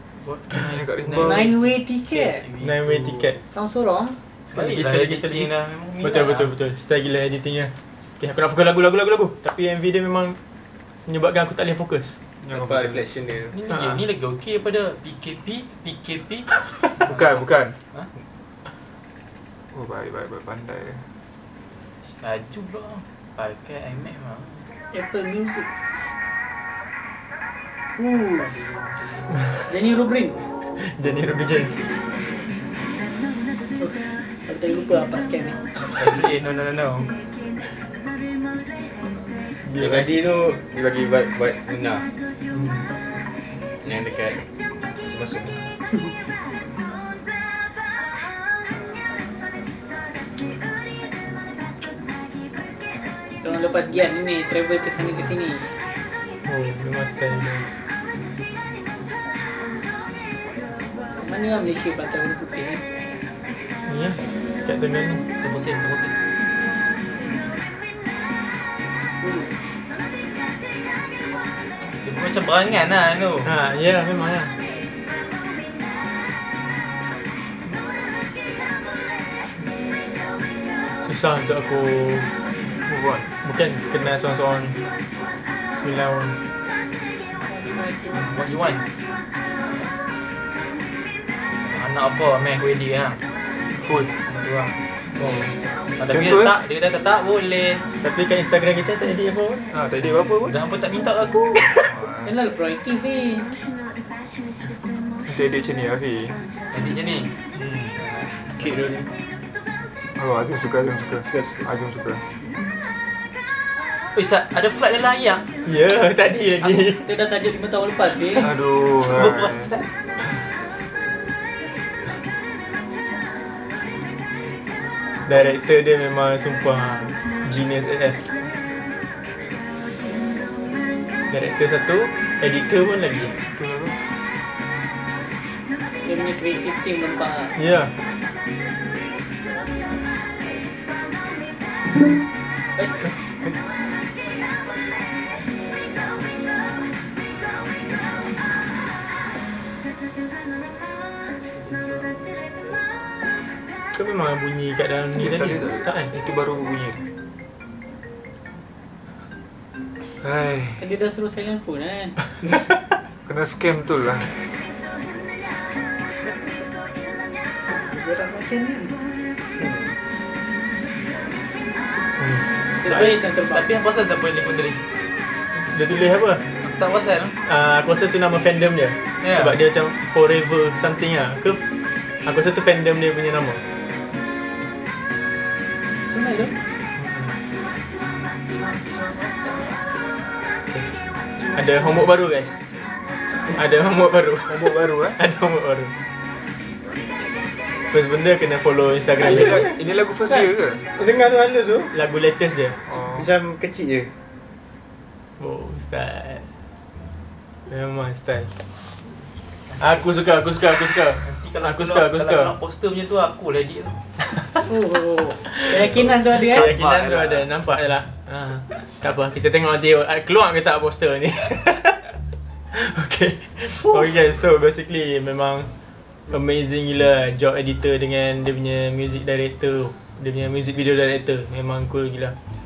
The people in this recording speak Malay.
Kat. Nine way ticket. Nine way ticket. Sound sorong. Sekali lagi, lah sekali lagi, sekali lagi. minat Betul, lah. betul, betul. Style gila editingnya. Okay, aku nak fokus lagu, lagu, lagu, lagu. Tapi MV dia memang menyebabkan aku tak boleh fokus. Nampak reflection dia. Ni lagi, Ha. ni lagi okey daripada PKP, PKP. Bukan, bukan. Ha? Oh, baik, baik, baik. Pandai. Laju pula. Pakai iMac mah. Apple Music. Uh. Jenny Rubrin. Jadi Ruby Jen. Tapi Kita lupa apa scan ni. Tak boleh, no no no no. Yang tadi tu dia bagi buat buat Nuna. Yang dekat Semasuk. Orang lepas gian ni travel ke sana ke sini. Oh, memang style dia. Mana lah Malaysia pantai warna putih ni? Ni ya. Kat tengah ni. Terposin, terposin. Dia pun macam berangan lah tu. Ha, ya memang ya. Susah untuk aku move on. Bukan kenal seorang-seorang sembilan orang. What you want? Anak apa? Meh aku edit ha. Cool. Tu lah. Oh. Ah, tu, dia tak, dia kata tak boleh. Tapi kat Instagram kita tak edit apa pun. Ha, tak ada apa-apa pun. Jangan pun tak minta aku. Kenal proaktif ni. Nanti edit macam ni Afi. Edit macam ni. Kid tu ni. Oh, Azim suka, Azim suka. Azim suka. Oi, Sat, ada flight dalam air. Ya, tadi lagi. Kita dah tajuk 5 tahun lepas weh. Aduh. hai. Berpuasa. Director dia memang sumpah genius AF. Director satu, editor pun lagi. Betul lah tu. Dia punya kreatif team nampak lah. Ya. Eh, Kau memang bunyi kat dalam ni tadi? Tak kan? Itu baru bunyi. Hai, kan dia dah suruh silent phone kan. kena scam betul lah. Dia tak macam ni. Hmm. Tapi yang pasal siapa yang telefon tadi? Dia tulis apa? Aku tak pasal. Uh, aku rasa tu nama fandom dia. Ya. Sebab dia macam forever something lah. Ke? Aku rasa tu fandom dia punya nama. Macam mana tu? Ada homework baru guys. Ada homework baru. Homework baru eh. Ada homework baru. First benda kena follow Instagram Ini, dia. lagu- ini lagu first dia ke? Dengar tu halus tu. Lagu latest dia. Oh. Macam kecil je. Oh, style. Memang style. Aku suka, aku suka, aku suka. Kalau Aku suka, aku kalau suka. keluar poster macam tu aku lah edit tu. Oh, keyakinan tu ada kan? Keyakinan tu lah. ada, nampak je lah. Ha. Tak apa, kita tengok nanti ah, keluar ke tak poster ni. okay. Okay guys, so basically memang amazing gila job editor dengan dia punya music director. Dia punya music video director. Memang cool gila.